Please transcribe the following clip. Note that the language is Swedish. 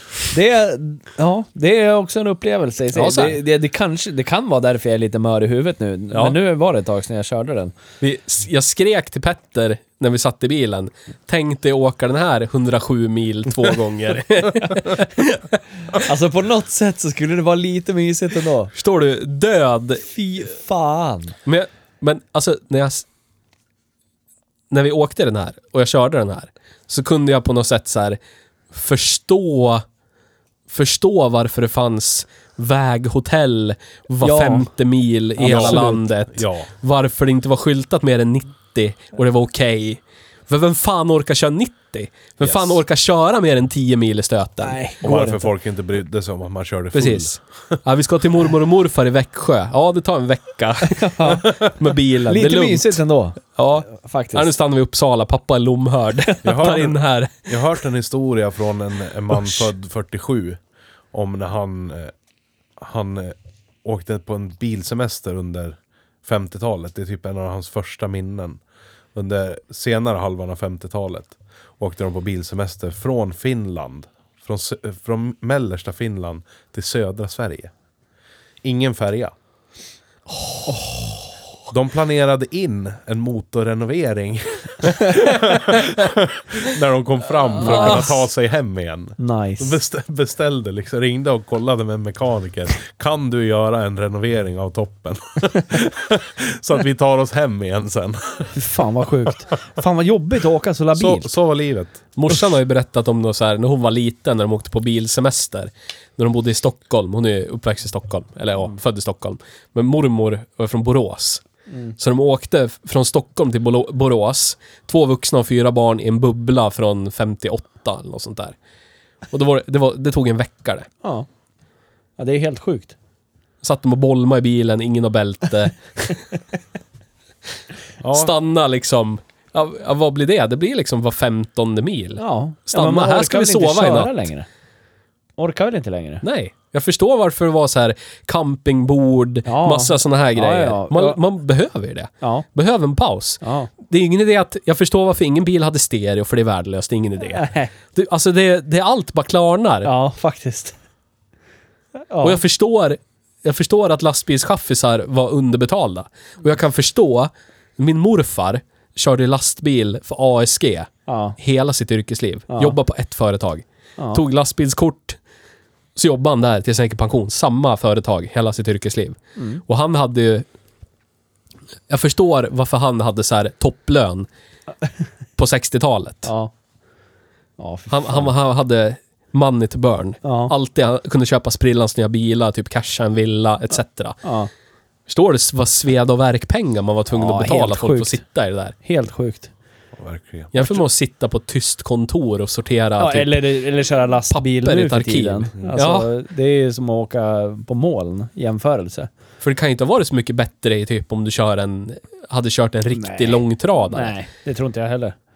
Det, ja. det är också en upplevelse i sig. Ja, så här. det, det, det, kanske, det kan vara därför jag är lite mör i huvudet nu. Ja. Men nu var det ett tag sedan jag körde den. Vi, jag skrek till Petter när vi satt i bilen. Tänk dig åka den här 107 mil två gånger. Alltså på något sätt så skulle det vara lite mysigt ändå. Förstår du? Död. Fy fan. Men, jag- men alltså, när jag... s- När vi åkte den här och jag körde den här så kunde jag på något sätt så här förstå förstå varför det fanns väghotell var Ja. femte mil i hela Absolut. landet. Ja. Varför det inte var skyltat mer än 90 och det var okej. För vem fan orkar köra 90? Vem Yes. fan orkar köra mer än 10 mil i stöten? Och går varför inte. folk inte brydde sig om att man körde full. Precis. Ja, vi ska till mormor och morfar i Växjö. Ja, det tar en vecka. Med bilen. det är Lite lugnt. mysigt ändå, Ja. Ja, nu faktiskt. stannar vi i Uppsala. Pappa är lomhörd. Jag Tar hörde, in en, här. jag har hört en historia från en, en man Usch. född 47. Om när han, eh, han eh, åkte på en bilsemester under 50-talet. Det är typ en av hans första minnen. Under senare halvan av 50-talet åkte de på bilsemester från Finland. Från, sö- eh, från mellersta Finland till södra Sverige. Ingen färja. De planerade in en motorrenovering när de kom fram för att kunna ta sig hem igen. De Nice. bestä- beställde, liksom, ringde och kollade med en mekaniker. Kan du göra en renovering av toppen? så att vi tar oss hem igen sen. Fy Fan vad sjukt. Fan vad jobbigt att åka så Så, labilt. så var livet. Morsan har ju berättat om något så här, när hon var liten, när de åkte på bilsemester. När de bodde i Stockholm. Hon är uppväxt i Stockholm. Eller ja, född i Stockholm. Men mormor var från Borås. Så de åkte f- från Stockholm till Bolo- Borås. Två vuxna och fyra barn i en bubbla från 58 eller något sånt där. Och det, var, det, det var, det tog en vecka det. Ja. ja, det är helt sjukt. Satt de och bolma i bilen, ingen har bälte. Ja. Stanna liksom. Ja, ja, vad blir det? Det blir liksom var femtonde mil. Ja. Stanna, ja, men man här orkar ska vi väl inte sova i köra natt. längre. Orkar väl inte längre? Nej. Jag förstår varför det var så här campingbord, Ja. massa sådana här Ja, grejer. ja, ja. Man, Ja. man behöver ju det. Ja. Behöver en paus. Ja. Det är ingen idé att... Jag förstår varför ingen bil hade stereo, för det är värdelöst. Det är ingen idé. Det, alltså, det, det är allt bara klarnar. Ja, faktiskt. Ja. Och jag förstår, jag förstår att lastbilschaffisar var underbetalda. Och jag kan förstå, min morfar körde lastbil för ASG ja. hela sitt yrkesliv. Ja. Jobbade på ett företag. Ja. Tog lastbilskort. Så jobbade han där tills han gick i pension. Samma företag hela sitt yrkesliv. Mm. Och han hade ju... Jag förstår varför han hade så här topplön på 60-talet. Ja. Ja, för Han, fan. han, han hade money to burn. Ja. Alltid han kunde köpa sprillans nya bilar, typ casha en villa etc. ja. Förstår du vad sveda och värkpengar man var tvungen Ja, att betala helt folk för att sjukt. sitta i det där? Helt sjukt. Verkligen. Jämför med att sitta på ett tyst kontor och sortera Ja, typ, eller, eller köra lastbil papper i nu ett för arkiv. tiden. Mm. Alltså, Ja. Det är ju som att åka på moln, jämförelse. För det kan ju inte ha varit så mycket bättre i typ om du kör en, hade kört en riktig Nej. långtradare. Nej, det tror inte jag heller.